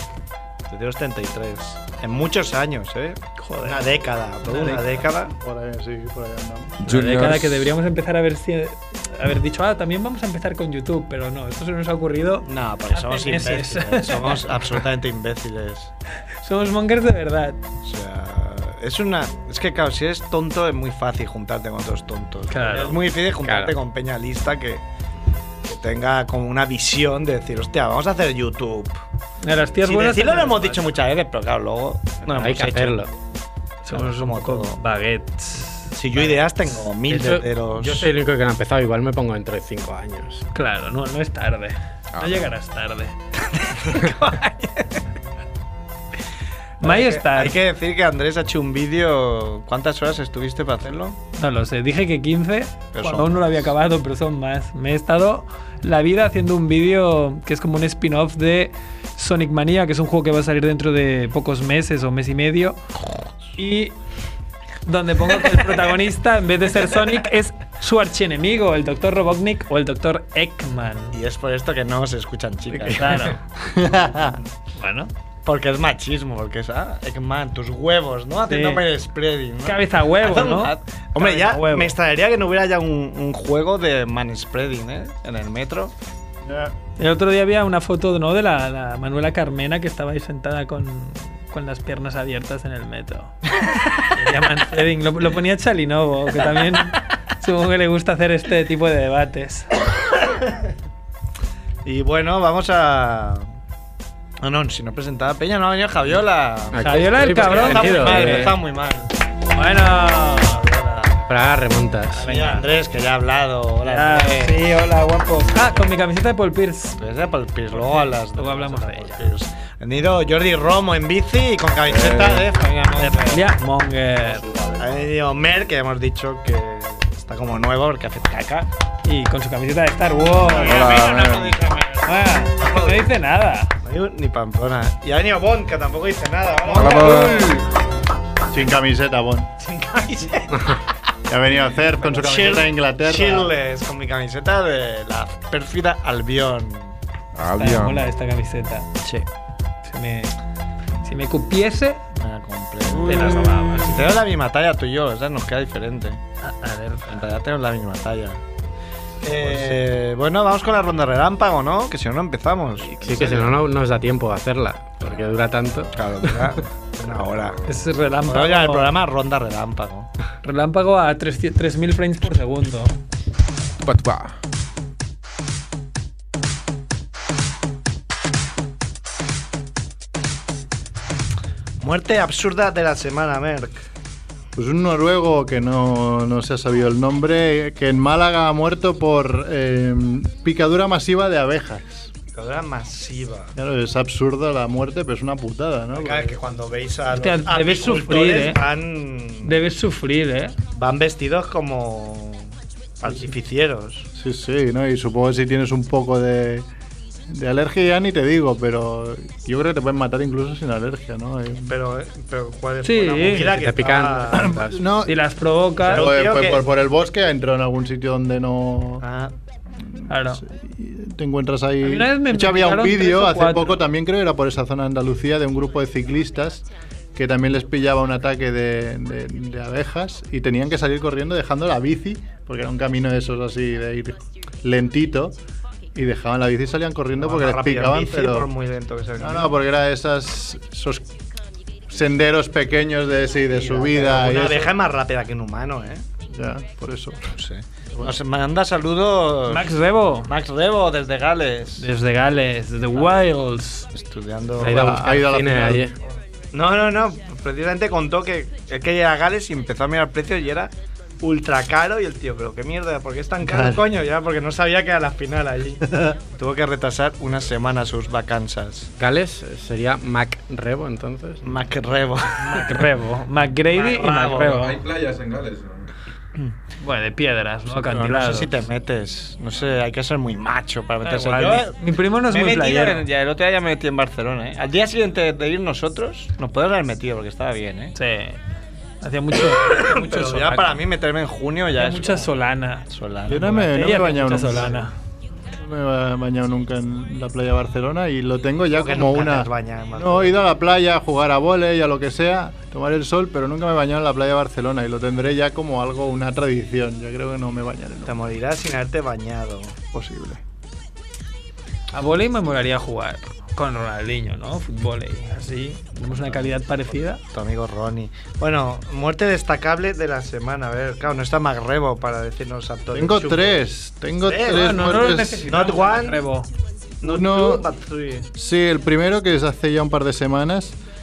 233. En muchos años, ¿eh? Joder. Una década. ¿no? Una, década. Por ahí, sí, por ahí andamos. Una Juniors. década que deberíamos empezar a ver si. Haber dicho, ah, también vamos a empezar con YouTube, pero no, esto se nos ha ocurrido. No, porque somos Hace meses. imbéciles. Somos absolutamente imbéciles. Somos mongers de verdad. O sea. Es una. Es que, claro, si eres tonto, es muy fácil juntarte con otros tontos. Claro. Es muy difícil juntarte Claro. con peña lista que, que tenga como una visión de decir, hostia, vamos a hacer YouTube. A las tías Si buenas. decirlo lo hemos dicho muchas veces, pero claro, luego no lo Hay hemos que hecho. hacerlo. Somos como todo. Baguettes. Si yo ideas tengo mil Eso- de, de los. Yo soy el único que no ha empezado, igual me pongo dentro de 5 años. Claro, no, no es tarde. Ah. No llegarás tarde. May Star. Hay que decir que Andrés ha hecho un vídeo. ¿Cuántas horas estuviste para hacerlo? No lo sé, dije que 15, Pero cuando son aún no lo había acabado, pero son más. Me he estado la vida haciendo un vídeo que es como un spin-off de Sonic Mania, que es un juego que va a salir dentro de pocos meses o mes y medio. Y donde pongo que el protagonista, en vez de ser Sonic, es su archienemigo, el Dr. Robotnik o el Dr. Eggman. Y es por esto que no se escuchan chicas. Claro. bueno. Porque es machismo, porque es, ah, Eggman, tus huevos, ¿no? Haciendo el spreading, ¿no? Cabeza huevo, Haz un- ¿no? haz- Hombre, ya Cabeza huevo. me extrañaría que no hubiera ya un, un juego de man spreading, ¿eh? En el metro. Ya. El otro día había una foto ¿no? de la, la Manuela Carmena que estaba ahí sentada con, con las piernas abiertas en el metro. Le llaman threading. lo, lo ponía Chalinovo, que también supongo que le gusta hacer este tipo de debates. Y bueno, vamos a. No, no, si no presentaba Peña, no ha venido Javiola. Ah, Aquí Javiola, el estoy, pues, cabrón. está muy bienvenido, mal, eh. está muy mal. Bueno, Para remontas. Señor Andrés, que ya ha hablado. Hola, ah, Andrés. sí, hola, guapo. Ah, con mi camiseta de Paul Pierce. Pues ya por el pis, luego a las Luego hablamos de ella. Han ido Jordi Romo en bici y con Eh. camiseta de Fabián Monger. Ya, Monger. Ha venido Mer, que ya hemos dicho que está como nuevo porque hace caca. Y con su camiseta de Star Wars. Ah, no dice nada. No digo ni Pamplona. Y ha venido Bond, que tampoco dice nada. Hola, Paul. Sin camiseta, Bon. Sin camiseta. Ya ha venido a hacer con su camiseta de Inglaterra. Chirles, con mi camiseta de la pérfida Albion. Ah, Está bien. mola esta camiseta. Sí. Si me, si me cupiese, Me la compré. te las robabas. Si tenemos la misma talla tú y yo, o sea, nos queda diferente. A, ver, en realidad tenemos la misma talla. Eh, bueno, vamos con la ronda relámpago, ¿no? Que si no, no empezamos. Sí, que si no, no nos da tiempo a hacerla, porque dura tanto. Claro, dura una hora. Es Bueno, ya el relámpago. programa Ronda Relámpago. Relámpago a 300 3000 frames por segundo. Tupa, tupa. Muerte absurda de la semana, Merck. Pues un noruego que no, no se ha sabido el em, nombre, que en Málaga ha muerto por eh, picadura masiva de abejas. picadura masiva. Claro, es absurda la muerte, pero es una putada, ¿no? Claro, que cuando veis a los Hostia, debes apicultores sufrir, ¿eh? van, Debes sufrir, ¿eh? van vestidos como artificieros. Sí, sí, ¿no? Y supongo que si tienes un poco de, de alergia ya ni te digo, pero yo creo que te pueden matar incluso sin alergia, ¿no? Y- Pero, eh, pero ¿cuál es Sí, una movida si que te pican. está- las- no, Si las provocas. Claro. fue- creo fue que- por, por el bosque, entró en algún sitio donde no... Ah, Claro. y Te encuentras ahí. A mí una vez me De hecho, había un enviaron tres vídeo o hace cuatro. poco, también creo que era por esa zona de Andalucía, de un grupo de ciclistas que también les pillaba un ataque de, de- de abejas y tenían que salir corriendo dejando la bici, porque era un camino de esos así de ir lentito, y dejaban la bici y salían corriendo porque van les rápido en picaban, Ah, bici, pero. por muy lento que sea el No, camino. no, porque era esas, esos senderos pequeños de, sí, de subida. y Una eso. abeja es más rápida que un humano, ¿eh? Ya, por eso. No sé. Nos manda saludos Max Rebo. Max Rebo desde Gales. Desde Gales, desde Wales. Estudiando. Ha ido a Ah, ha buscar ido a la cine final. ayer. No, no, no. Precisamente contó que es que llega a Gales y empezó a mirar precios y era ultra caro. Y el tío, pero qué mierda, ¿por qué es tan caro, Claro. coño? Ya, porque no sabía que era la final allí. Tuvo que retrasar una semana sus vacanzas. Gales eh, sería Mac Rebo, entonces. Mac Rebo. Rebo. McGrady y Mac Mac Rebo. Rebo. Hay playas en Gales, ¿no? Bueno, de piedras, ¿no? Pero no sé Acantilados. si te metes. No sé, hay que ser muy macho para meterse igual. allí. Yo- mi primo no es Me he muy metido playero. en- ya, el otro día ya me metí en Barcelona, ¿eh? Al día siguiente de ir nosotros, nos podemos haber metido porque estaba bien, ¿eh? Sí. Hacía mucho, mucho Pero ya solaco. para mí meterme en junio ya Hacía es. mucha solana. Solana. Yo no me, no me he Hacía bañado mucha nunca. solana. No me he bañado nunca en la playa de Barcelona y lo tengo ya Creo que como nunca te una. has bañado en Barcelona. No, he ido a la playa a jugar a vole y a lo que sea, tomar el sol, pero nunca me he bañado en la playa de Barcelona y lo tendré ya como algo, una tradición. Yo creo que no me bañaré Te nunca. morirás sin haberte bañado. Posible. A volei me molaría jugar con Ronaldinho, ¿no? Fútbol así. Tenemos una calidad parecida. Tu amigo Ronnie. Bueno, muerte destacable de la semana. A ver, claro, no está Magrebo para decirnos actores. Tengo chungos. tres, tengo Eh, tres bueno, Ah, No, no lo muertes. necesitamos. Not one. Rebo. No, No. two, but three. Sí, el primero que es hace ya un par de semanas,